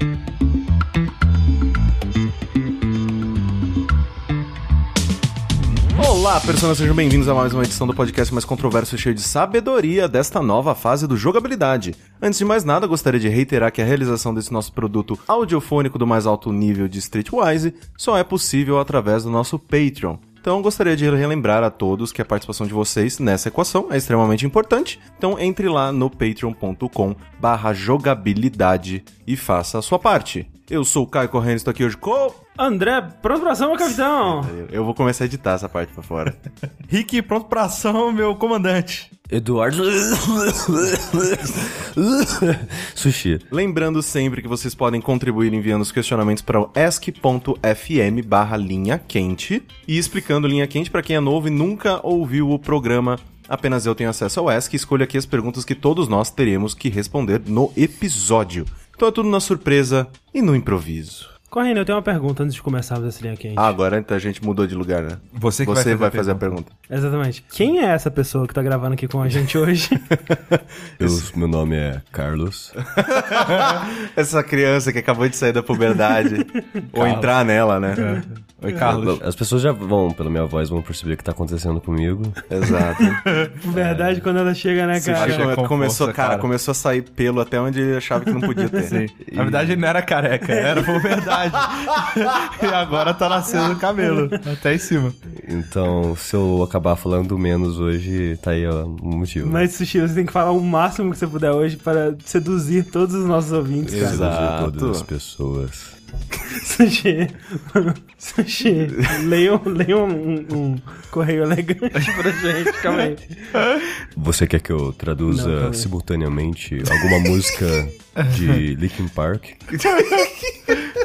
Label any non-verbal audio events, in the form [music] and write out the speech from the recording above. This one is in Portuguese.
Olá, pessoas, sejam bem-vindos a mais uma edição do podcast mais controverso e cheio de sabedoria desta nova fase do jogabilidade. Antes de mais nada, gostaria de reiterar que a realização desse nosso produto audiofônico do mais alto nível de Streetwise só é possível através do nosso Patreon. Então, gostaria de relembrar a todos que a participação de vocês nessa equação é extremamente importante. Então, entre lá no patreon.com/jogabilidade e faça a sua parte. Eu sou o Caio Corrêa, estou aqui hoje com André, pronto pra ação, meu capitão! eu vou começar a editar essa parte pra fora. Rick, pronto pra ação, meu comandante. Eduardo. Sushi. Lembrando sempre que vocês podem contribuir enviando os questionamentos para o ask.fm barra linha quente e explicando linha quente para quem é novo e nunca ouviu o programa. Apenas eu tenho acesso ao ask e escolho aqui as perguntas que todos nós teremos que responder no episódio. Então é tudo na surpresa e no improviso. Correndo, eu tenho uma pergunta antes de começarmos essa linha quente. Ah, agora então a gente mudou de lugar, né? Você que Você vai vai fazer fazer a pergunta. Exatamente. Quem é essa pessoa que tá gravando aqui com a gente hoje? Eu, meu nome é Carlos. Essa criança que acabou de sair da [laughs] puberdade. ou entrar nela, né? Oi, Carlos. As pessoas já vão, pela minha voz, vão perceber o que tá acontecendo comigo. Exato. Verdade, quando ela chega, né, cara? chega- com começou, força, cara, cara. começou a sair pelo até onde ele achava que não podia [laughs] ter. Na verdade, ele não era careca, era por [laughs] verdade. e agora tá nascendo o cabelo, até em cima. Então, se eu acabar falando menos hoje, tá aí ó, o motivo. Mas, Sushi, você tem que falar o máximo que você puder hoje para seduzir todos os nossos ouvintes, cara. Preciso de todas Exato. as pessoas. Sushi, Sushi, leia, um- leia um, um- um correio elegante pra gente, calma aí. Você quer que eu Não, é. traduza calma aí. simultaneamente alguma música de Linkin Park?